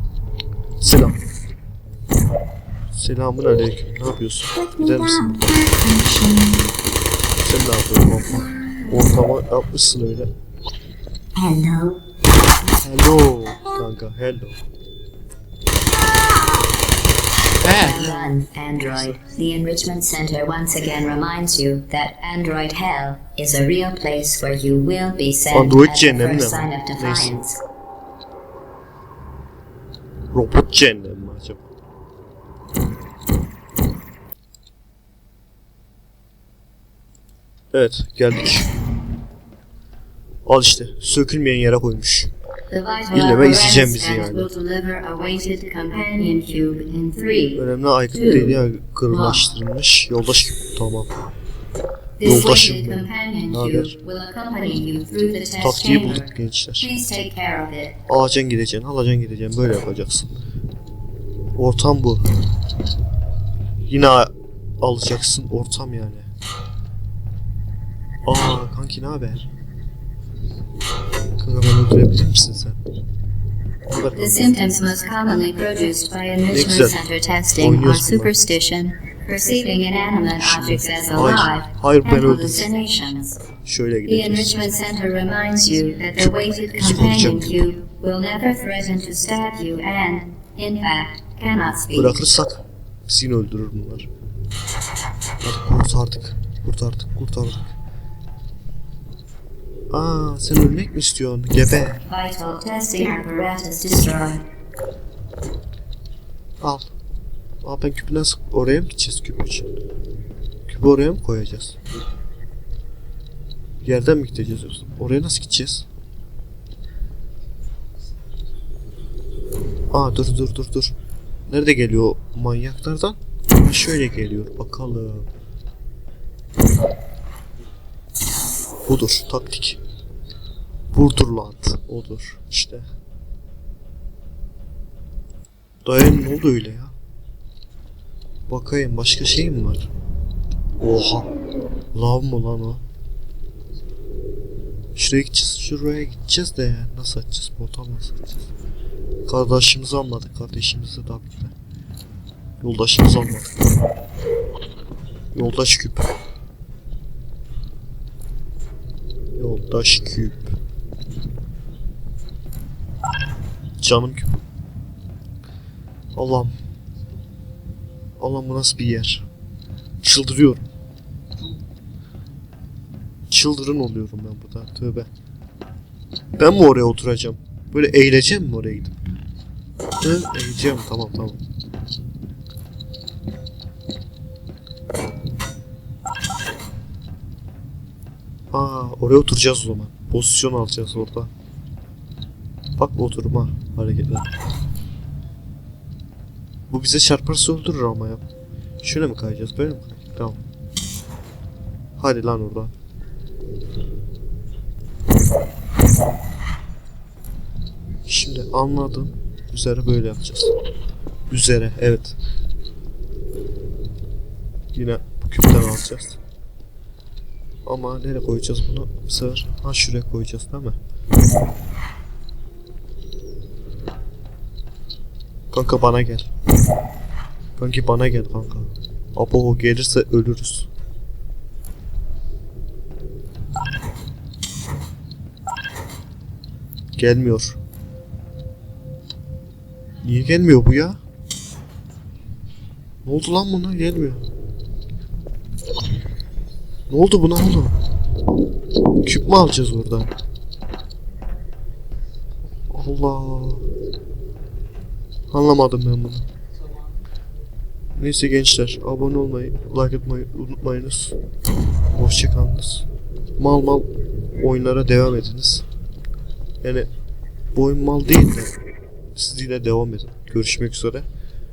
Selam. Selamun aleyküm. Ne yapıyorsun? Put me Gider misin? down. Malfunction. Sen ne yapıyorsun baba? Ortama yapmışsın öyle. Hello. Hello kanka hello. Eh. Run, Android. The Enrichment Center once again reminds you that Android Hell is a real place where you will be sent Android at the first sign lan? of Neyse. defiance. Robot cehennem mi acaba? Evet geldik. Al işte sökülmeyen yere koymuş. İlle ve apparatus bizi yani. Önemli değil ya kırılaştırılmış. Yoldaş tamam. Yoldaşım benim. Ne haber? Taktiği bulduk gençler. Alacaksın gideceksin, alacaksın gideceksin. Böyle yapacaksın. Ortam bu. Yine alacaksın ortam yani. Aa kanki ne haber? Kanka beni öldürebilir misin sen? The symptoms most commonly produced by enrichment center testing are superstition, perceiving inanimate objects as Hayır, alive, hayır ben and hallucinations. Şöyle The enrichment center reminds you that the weighted companion cube will never threaten to stab you and, in fact, cannot speak. Bırakırsak yine öldürür bunlar. Hadi kurtardık. Kurtardık, kurtardık. Aa sen ölmek mi istiyorsun? Gebe. Vital testing apparatus destroyed. Al. Aa ben küpü nasıl... Oraya mı gideceğiz küp için? Küpü oraya mı koyacağız? Yerden mi gideceğiz? Oraya nasıl gideceğiz? Aa dur dur dur dur. Nerede geliyor manyaklardan? Ha, Şöyle geliyor bakalım. Budur taktik. Burdurland odur işte. Dayan ne oldu öyle ya? Bakayım başka şey mi var? Oha. Lav mı lan o? Şuraya gideceğiz, şuraya gideceğiz de nasıl açacağız? Portal nasıl açacağız? Kardeşimizi almadık, kardeşimizi de. Yoldaşımızı almadık. Yoldaş küp. Yoldaş küp. Canım küp. Allah'ım. Allah'ım bu nasıl bir yer? Çıldırıyorum. Çıldırın oluyorum ben burada. Tövbe. Ben mi oraya oturacağım? Böyle eğileceğim mi oraya gidip? Hı, eğileceğim. Tamam tamam. Aa, oraya oturacağız o zaman. Pozisyon alacağız orada. Bak oturma hareketler. Bu bize çarparsa öldürür ama ya. Şöyle mi kayacağız? Böyle mi kayacağız? Tamam. Hadi lan oradan. Şimdi anladım. Üzere böyle yapacağız. Üzere evet. Yine bu küpten alacağız. Ama nereye koyacağız bunu? Bu sefer ha şuraya koyacağız değil mi? Kanka bana gel. Kanki bana gel kanka. Apo o gelirse ölürüz. Gelmiyor. Niye gelmiyor bu ya? Ne oldu lan buna? Gelmiyor. Ne oldu buna oğlum? Küp mü alacağız oradan? Allah. Anlamadım ben bunu. Neyse gençler abone olmayı, like atmayı unutmayınız. Hoşçakalınız. Mal mal oyunlara devam ediniz. Yani bu oyun mal değil de siz yine devam edin. Görüşmek üzere.